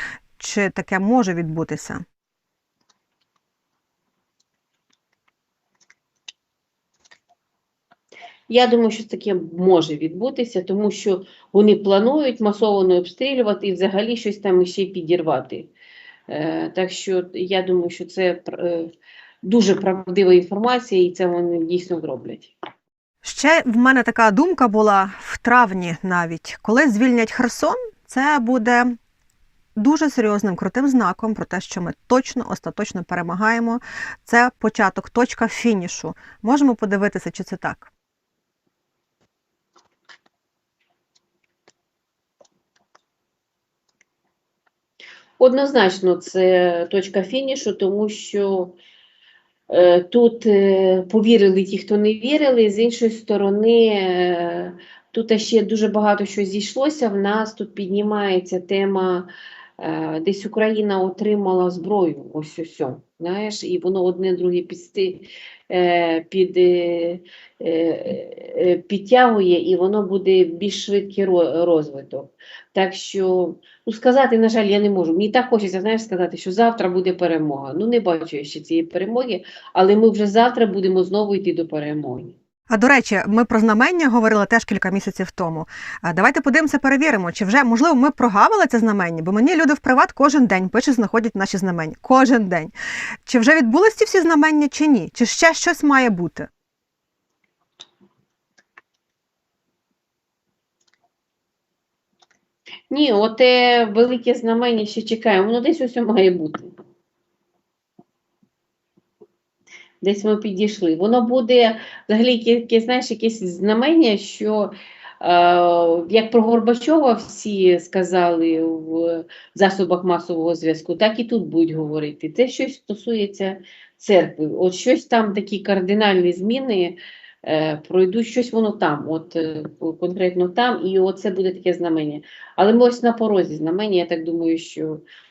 Чи таке може відбутися? Я думаю, що таке може відбутися, тому що вони планують масово обстрілювати і взагалі щось там ще підірвати. Е, так що я думаю, що це е, дуже правдива інформація, і це вони дійсно зроблять. Ще в мене така думка була в травні навіть, коли звільнять Херсон, це буде дуже серйозним крутим знаком про те, що ми точно остаточно перемагаємо. Це початок, точка фінішу. Можемо подивитися, чи це так. Однозначно, це точка фінішу, тому що е, тут е, повірили ті, хто не вірили. З іншої сторони, е, тут ще дуже багато що зійшлося. В нас тут піднімається тема, десь Україна отримала зброю. Ось ось. Знаєш, і воно одне друге під, е, е, е, підтягує, і воно буде більш швидкий ро- розвиток. Так що. Ну, сказати, на жаль, я не можу. Мені так хочеться, знаєш, сказати, що завтра буде перемога. Ну, не бачу я ще цієї перемоги, але ми вже завтра будемо знову йти до перемоги. А до речі, ми про знамення говорили теж кілька місяців тому. Давайте подивимося, перевіримо, чи вже можливо ми прогавили це знамення, бо мені люди в приват кожен день пишуть, знаходять наші знамення. Кожен день. Чи вже відбулись ці всі знамення, чи ні? Чи ще щось має бути? Ні, оте велике знамення ще чекаємо. Воно десь ось має бути. Десь ми підійшли. Воно буде взагалі якесь, знаєш, якесь знамення, що е, як про Горбачова всі сказали в засобах масового зв'язку, так і тут будуть говорити. Це щось стосується церкви. От щось там такі кардинальні зміни е, пройдуть, щось воно там, от е, конкретно там, і оце буде таке знамення. Але ми ось на порозі знамення, я так думаю, що